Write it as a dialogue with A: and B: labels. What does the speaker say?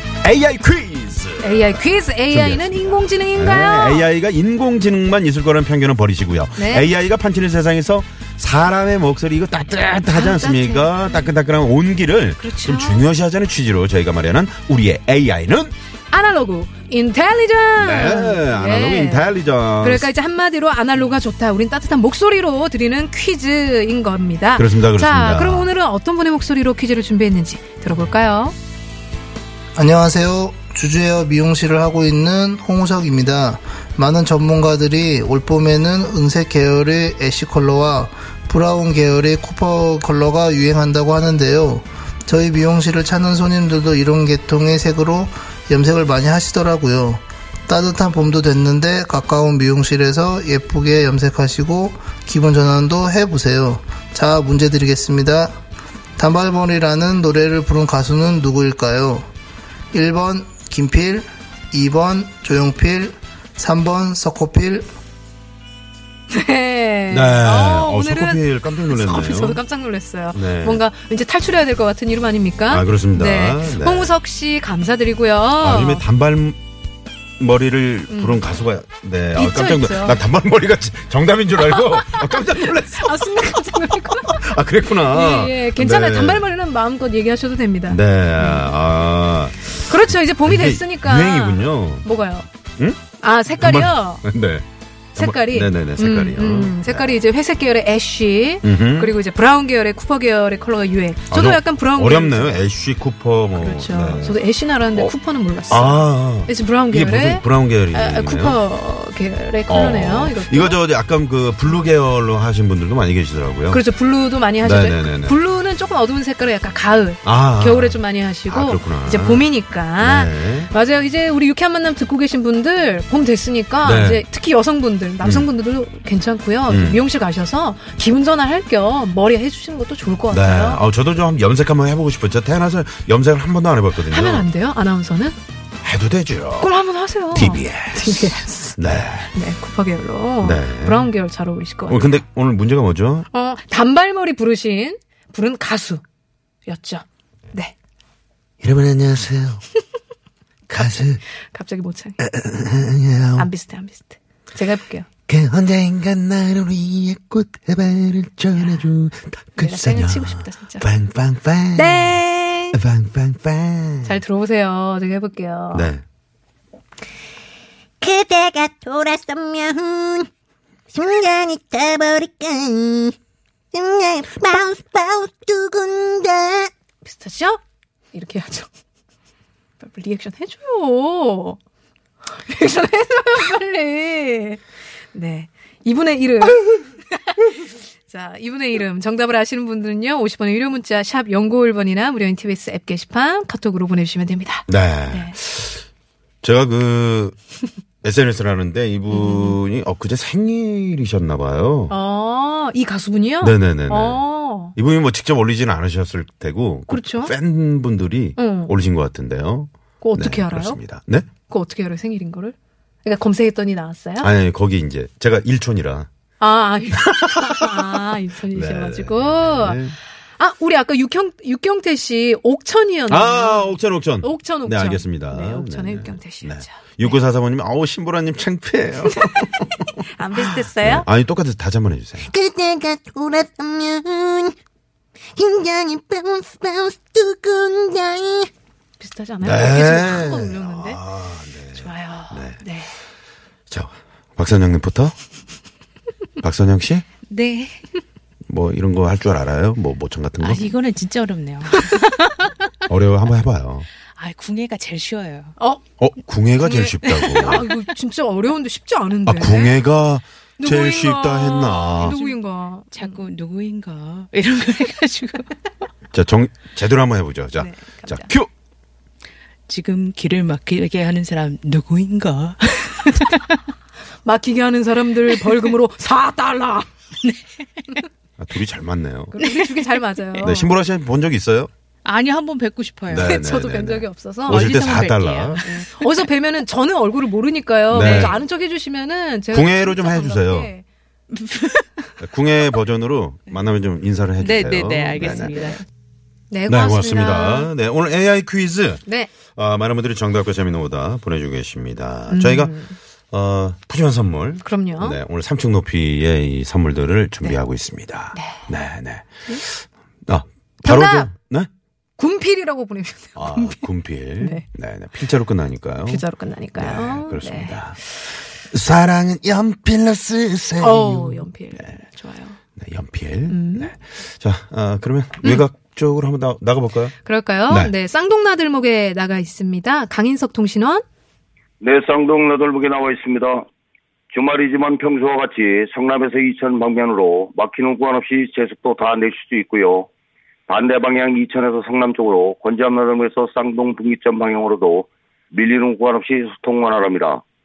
A: AI 퀴즈.
B: AI 퀴즈 AI는
A: 준비했습니다. 네,
B: 인공지능인가요?
A: AI가 인공지능만 있을 거라는 편견은 버리시고요.
B: 네.
A: AI가 판치는 세상에서 사람의 목소리 이거 따뜻하지
B: 따뜻해.
A: 않습니까? 따끈따끈한 온기를
B: 그렇죠.
A: 좀 중요시하자는 취지로 저희가 마련한 우리의 AI는
B: 아날로그 인텔리전
A: 네, 아날로그 인텔리전스.
B: 네. 그러니까 이제 한마디로 아날로그가 좋다. 우린 따뜻한 목소리로 드리는 퀴즈인 겁니다.
A: 그렇습니다, 그렇습니다.
B: 자, 그럼 오늘은 어떤 분의 목소리로 퀴즈를 준비했는지 들어볼까요?
C: 안녕하세요. 주주웨어 미용실을 하고 있는 홍우석입니다. 많은 전문가들이 올봄에는 은색 계열의 애쉬 컬러와 브라운 계열의 쿠퍼 컬러가 유행한다고 하는데요. 저희 미용실을 찾는 손님들도 이런 계통의 색으로 염색을 많이 하시더라고요. 따뜻한 봄도 됐는데 가까운 미용실에서 예쁘게 염색하시고 기분 전환도 해보세요. 자, 문제 드리겠습니다. 단발머리라는 노래를 부른 가수는 누구일까요? 1번 김필, 2번 조용필, 3번 석호필,
B: 네.
A: 네.
B: 아,
A: 어, 서커필 깜짝
B: 서- 저도
A: 놀랐네요.
B: 깜짝 놀랐어요.
A: 네.
B: 뭔가 이제 탈출해야 될 것 같은 이름 아닙니까?
A: 아, 그렇습니다.
B: 네.
A: 네.
B: 홍우석 씨 감사드리고요. 음.
A: 아, 요즘에 단발 머리를 부른 가수가 네, 아,
B: 있죠,
A: 깜짝 놀.
B: 있죠.
A: 나 단발 머리가 지- 정답인 줄 알고 아, 깜짝 놀랐어.
B: 아, 순간 깜짝 놀랐구나.
A: 아, 그랬구나.
B: 예, 예. 괜찮아요.
A: 네.
B: 단발머리는 마음껏 얘기하셔도 됩니다.
A: 네. 아.
B: 그렇죠. 이제 봄이
A: 이게
B: 됐으니까.
A: 유행이군요.
B: 뭐가요?
A: 응?
B: 아, 색깔이요?
A: 네.
B: 색깔이
A: 네네네, 색깔이요. 네.
B: 음, 음. 색깔이 이제 회색 계열의 애쉬
A: 음흠.
B: 그리고 이제 브라운 계열의 쿠퍼 계열의 컬러가 유행. 저도
A: 아,
B: 약간 브라운 계열.
A: 어렵네요. 애쉬 쿠퍼 뭐.
B: 그렇죠.
A: 네.
B: 저도 애쉬는 알았는데 쿠퍼는 몰랐어요.
A: 아.
B: 그래서 브라운
A: 이게
B: 계열의
A: 무슨 브라운 계열이
B: 아, 아,
A: 네
B: 쿠퍼 계열의 컬러네요.
A: 어.
B: 이것도.
A: 이거 저 약간 그 블루 계열로 하신 분들도 많이 계시더라고요.
B: 그렇죠. 블루도 많이 하시죠.
A: 네네네네.
B: 블루는 조금 어두운 색깔의 약간 가을,
A: 아.
B: 겨울에 좀 많이 하시고
A: 아, 그렇구나.
B: 이제 봄이니까
A: 네.
B: 맞아요. 이제 우리 유쾌한 만남 듣고 계신 분들 봄 됐으니까
A: 네.
B: 이제 특히 여성분들, 남성분들도 괜찮고요.
A: 음.
B: 미용실 가셔서 기분 전환할 겸 머리 해주시는 것도 좋을 것
A: 네.
B: 같아요.
A: 아, 저도 좀 염색 한번 해보고 싶어요. 저 태어나서 염색을 한 번도 안 해봤거든요.
B: 하면 안 돼요? 아나운서는?
A: 해도 되죠.
B: 그걸 한번 하세요.
A: TBS.
B: TBS.
A: 네.
B: 네, 쿠파 계열로
A: 네.
B: 브라운 계열 잘 어울리실 것
A: 어,
B: 같아요.
A: 근데 오늘 문제가 뭐죠?
B: 어, 단발머리 부르신 부른 가수였죠. 네,
A: 여러분 안녕하세요. 가수
B: 갑자기 못 참게. 안 비슷해, 안 비슷해. 제가 해볼게요.
A: 그 언젠가 나를 위해 꽃해발을 전해줘
B: 내가 땡을 치고 싶다, 진짜.
A: 빵빵빵
B: 네.
A: 빵빵빵
B: 잘 들어보세요. 제가 해볼게요.
A: 네
D: 그대가 돌아서면 심장이 타버릴까 심장이 바운스 바운스 두근데
B: 비슷하죠? 이렇게 해야죠. 빨리 리액션 해줘요. 리액션 해줘요, 빨리. 네. 이분의 이름. 자, 이분의 이름. 정답을 아시는 분들은요, 50원의 유료 문자, 샵 0951번이나 무료인 TBS 앱 게시판, 카톡으로 보내주시면 됩니다.
A: 네.
B: 네.
A: 제가 그 SNS를 하는데 이분이 엊그제 생일이셨나 봐요.
B: 음. 어, 이 가수분이요?
A: 네네네네.
B: 어,
A: 이분이 뭐 직접 올리지는 않으셨을 테고 그
B: 그렇죠.
A: 팬분들이
B: 응.
A: 올리신 것 같은데요.
B: 그거 어떻게
A: 네,
B: 알아요?
A: 그렇습니다. 네?
B: 그거 어떻게 알아요, 생일인 거를? 그러니까 검색했더니 나왔어요?
A: 아니, 아니, 거기 이제 제가 일촌이라.
B: 아, 아, 유- 아, 유천이셔가지고.
A: 네.
B: 아, 우리 아까 육형, 육경태 씨 옥천이었나?
A: 아, 옥천, 옥천.
B: 음. 옥천, 옥천.
A: 네, 알겠습니다.
B: 네, 옥천의
A: 네네.
B: 육경태 씨였죠.
A: 육구사사모님, 아우 신보라님 창피해요.
B: 안 비슷했어요?
A: 아니 똑같아서 다시 한번 해주세요.
D: 그대가 돌아서면 심장이 바운스 바운스 두근데
B: 비슷하지 않아요? 어깨 지금
A: 네.
B: 한번 울렸는데?
A: 아,
B: 좋아요. 네.
A: 자, 박선영님부터. 박선영 씨,
E: 네.
A: 뭐 이런 거 할 줄 알아요? 뭐 모창 같은 거?
E: 아, 이거는 진짜 어렵네요.
A: 어려워 한번 해봐요.
E: 아, 궁예가 제일 쉬워요.
B: 어?
A: 어, 궁예가 제일
B: 아,
A: 쉽다고.
B: 이거 진짜 어려운데 쉽지 않은데.
A: 아, 궁예가 제일
B: 누구인가?
A: 쉽다 했나?
B: 누구인가?
E: 자꾸 누구인가 이런 걸 해가지고
A: 자, 정 제대로 한번 해보죠. 자,
B: 네,
A: 자,
B: 갑니다.
A: 큐.
E: 지금 길을 막히게 하는 사람 누구인가?
B: 막히게 하는 사람들 벌금으로 4달러!
A: 아, 둘이 잘 맞네요.
B: 우리 두 개 잘 맞아요.
A: 네, 신보라 씨 본 적 있어요?
E: 아니 한번 뵙고 싶어요.
A: 네.
B: 저도
A: 네,
B: 뵌
A: 네.
B: 적이 없어서. 네.
A: 오실 때
E: 멀리서 한번
A: 4달러.
B: 어디서 뵈면은 저는 얼굴을 모르니까요.
A: 네.
B: 먼저 아는 척 해주시면은 제가
A: 궁예로 좀
B: 깜짝 놀랄
A: 해주세요.
B: 게
A: 네, 궁예 버전으로 만나면 좀 인사를
E: 네,
A: 해주세요.
E: 네, 네,
A: 네, 네.
E: 알겠습니다.
B: 네,
A: 네,
B: 고맙습니다.
A: 고맙습니다. 네, 오늘 AI 퀴즈.
B: 네.
A: 아, 많은 분들이 정답과 재미있는 오다 보내주고 계십니다. 저희가 어, 푸짐한 선물.
B: 음. 그럼요.
A: 네, 오늘 3층 높이의 이 선물들을 준비하고 있습니다. 네, 네. 아, 바로
B: 정답!
A: 그, 네?
B: 군필이라고 보내면 돼요.
A: 아, 군필.
B: 네.
A: 네. 네, 필자로 끝나니까요.
B: 필자로
A: 네,
B: 끝나니까요.
A: 그렇습니다. 사랑은 연필로 쓰세요.
B: 네. 어우, 음. 연필. 좋아요.
A: 네, 연필. 네. 자, 아, 그러면 외곽
B: 음.
A: 쪽으로 한번 나, 나가볼까요?
B: 그럴까요?
A: 네.
B: 네. 쌍둥나들목에 나가 있습니다. 강인석 통신원.
F: 네, 쌍동 나돌북에 나와 있습니다. 주말이지만 평소와 같이 성남에서 이천 방면으로 막히는 구간 없이 제속도 다 낼 수도 있고요. 반대 방향 이천에서 성남 쪽으로 권지암 나들목에서 쌍동 분기점 방향으로도 밀리는 구간 없이 소통 원활합니다.